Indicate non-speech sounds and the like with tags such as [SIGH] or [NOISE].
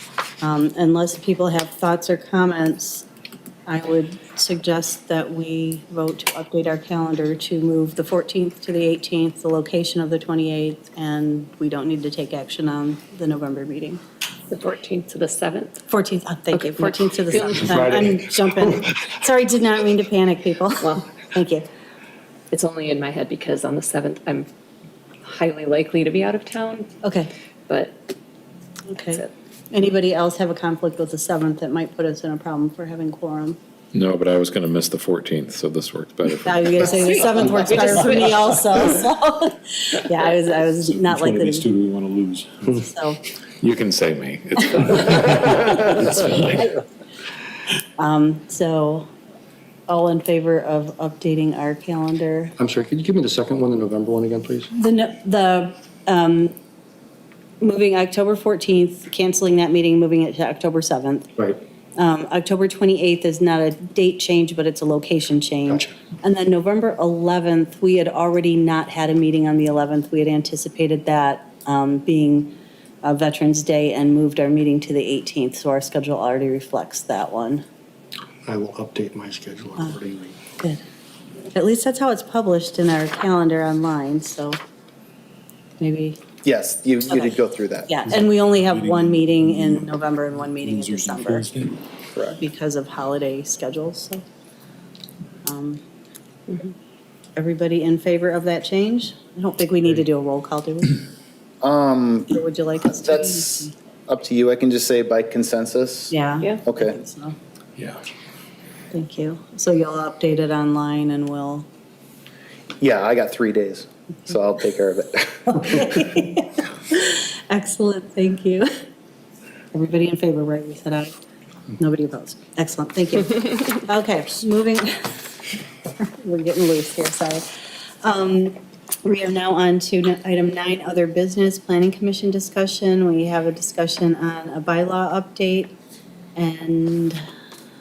um, unless people have thoughts or comments, I would suggest that we vote to update our calendar to move the 14th to the 18th, the location of the 28th, and we don't need to take action on the November meeting. The 14th to the 7th. 14th, oh, thank you, Okay, yeah. 14th to the Yeah. 7th. I'm [LAUGHS] Friday. jumping. Sorry, did not mean to panic, people. Well, Thank you. it's only in my head because on the 7th, I'm highly likely to be out of town, Okay, but That's okay. it. Anybody else have a conflict with the 7th that might put us in a problem for having quorum? No, but I was going to miss the 14th, so this works better. for me. Now you're gonna say the 7th works better for me also, so. [LAUGHS] Yeah, I was, I was not Which one of likely these two to, do we want to lose? so. You can say me. It's fine. So, all in favor of updating our calendar? I'm sorry, could you give me the second one, the November one again, please? The, no- the, um, moving October 14th, canceling that meeting, moving it to October 7th. Right. Um, October 28th is not a date change, but it's a location change. Gotcha. And then November 11th, we had already not had a meeting on the 11th. We had anticipated that um, being uh, Veterans Day and moved our meeting to the 18th, so our schedule already reflects that one. [LAUGHS] I will update my schedule Uh, accordingly. Good. At least that's how it's published in our calendar online, so maybe, Yes, you, you Okay. did go through that. yeah. And we only have one meeting in November and one meeting in December Correct. because of holiday schedules, so. Um, Everybody in favor of that change? I don't think we need to do a roll call, do we? Um. Or would you like us to? That's up to you. I can just say by consensus. Yeah. Yeah. I Okay. think so. Yeah. Thank you. So you'll update it online and we'll. [LAUGHS] Yeah, I got three days, so I'll take care of it. [LAUGHS] Excellent, thank you. Everybody in favor, right? We said aye. Nobody opposed. Excellent, thank [LAUGHS] you. Okay, moving, [LAUGHS] we're getting loose here, sorry. Um, We are now on to n- item nine, other business, planning commission discussion. We have a discussion on a bylaw update, and